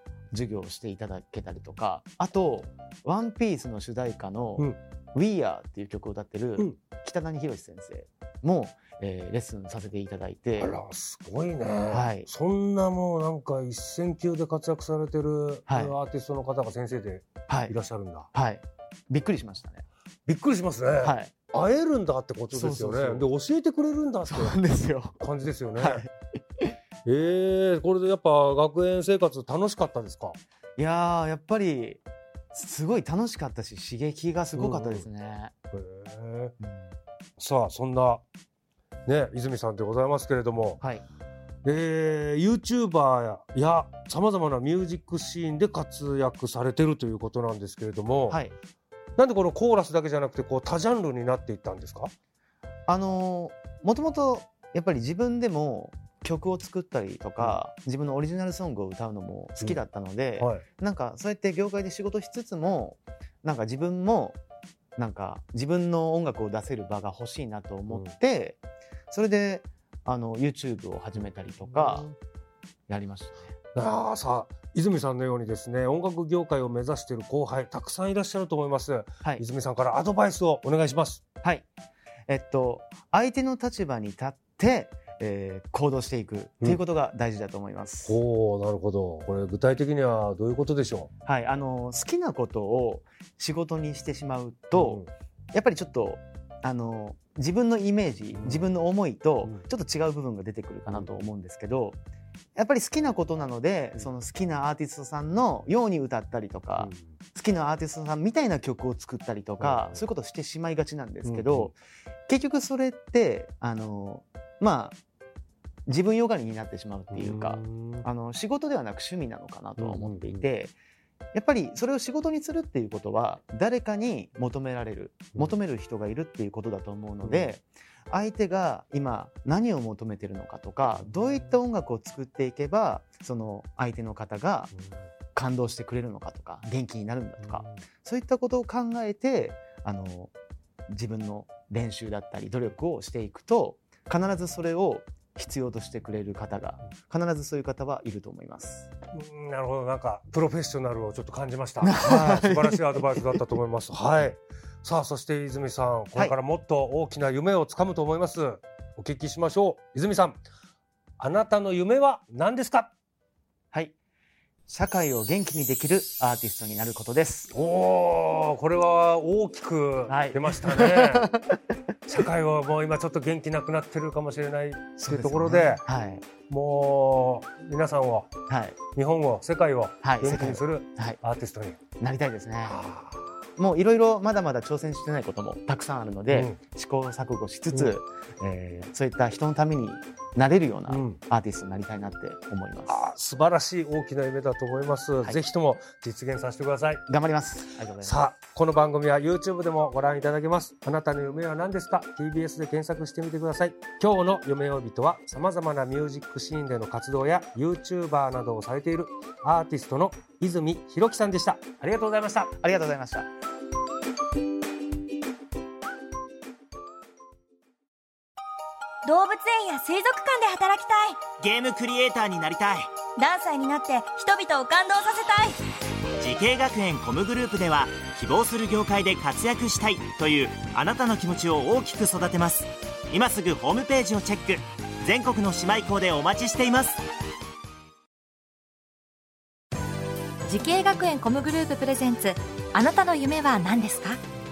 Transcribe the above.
授業をしていただけたりとかあと「ワンピースの主題歌のうん「We Are」っていう曲を歌ってうるん北谷宏先生も、えーレッスンさせていただいてあらすごいね、はいそんなもうなんか一線級で活躍されてるアはいーティストの方が先生ではいいらっしゃるんだ、はい、びっくりしましたね。びっくりしますね、はい、会えるんだってことですよねそうそうそで教えてくれるんだってそうなんで すよ。感じですよね、はいえー、これでやっぱ学園生活楽しかったですかいやーやっぱりすごい楽しかったし刺激がすごかったですね。へーうんさあそんなね泉さんでございますけれども、はい、えー、YouTuber やさまざまなミュージックシーンで活躍されてるということなんですけれども、はい、なんでこのコーラスだけじゃなくてこう多ジャンルになっていったんですか、あのーもともとやっぱり自分でも曲を作ったりとか、自分のオリジナルソングを歌うのも好きだったので、はい、なんかそうやって業界で仕事しつつもなんか自分もなんか自分の音楽を出せる場が欲しいなと思って、それであの YouTube を始めたりとかやりましたね。ああさあ泉さんのようにですね音楽業界を目指している後輩たくさんいらっしゃると思いますはい、泉さんからアドバイスをお願いしますはい。えっと、相手の立場に立って、えー行動していくっていうことが大事だと思います。おおなるほどこれ具体的にはどういうことでしょはい。あの、好きなことを仕事にしてしまううと、やっぱりちょっと、あの、自分のイメージう、ん自分の思いとうん、ちょっと違う部分が出てくるかなと思うんですけど、やっぱり好きなことなので、うんその好きなアーティストさんのように歌ったりとか、好きなアーティストさんみたいな曲を作ったりとか、うんそういうことをしてしまいがちなんですけうんど、結局それってあのまあ自分よがりになってしまうっていうか、あの仕事ではなく趣味なのかなとは思っていて、やっぱりそれを仕事にするっていうことは誰かに求められるうん求める人がいるっていうことだと思うので、相手が今何を求めてるのかとかどういった音楽を作っていけばその相手の方が感動してくれるのかとか元気になるんだとか、そういったことを考えてあの自分の練習だったり努力をしていくと必ずそれを必要としてくれる方が必ずそういう方はいると思います。うんなるほどなんかプロフェッショナルをちょっと感じま した、ははいい、素晴らしいアドバイスだったと思います はいさあそして泉さんこれからもっと大きな夢をつかむと思います、お聞きしましょう泉さんあなたの夢は何ですかはい、社会を元気にできるアーティストになることです。おお、これは大きくはい出ましたね。 社会はもう今ちょっと元気なくなってるかもしれない。そうところではいもう皆さんをはい日本を世界をはい元気にするはいアーティストに。なりたいですね。あもういろいろまだまだ挑戦してないこともたくさんあるので、うん試行錯誤しつつ、えーそういった人のためになれるようなーうんアーティストになりたいなって思います。あー素晴らしい大きな夢だと思います、いぜひとも実現させてください。頑張ります。ありがとうございます。さあ、この番組は YouTube でもご覧いただけます。あなたの夢は何ですか ?TBS で検索してみてください。今日の夢呼びとは、様々なミュージックシーンでの活動や YouTuber などをされているアーティストの泉博樹さんでした。ありがとうございました。ありがとうございました。動物園や水族館で働きたいゲームクリエイターになりたい何歳になって人々を感動させたい時系学園コムグループでは希望する業界で活躍したいというあなたの気持ちを大きく育てます今すぐホームページをチェック全国の姉妹校でお待ちしています時系学園コムグループプレゼンツあなたの夢は何ですか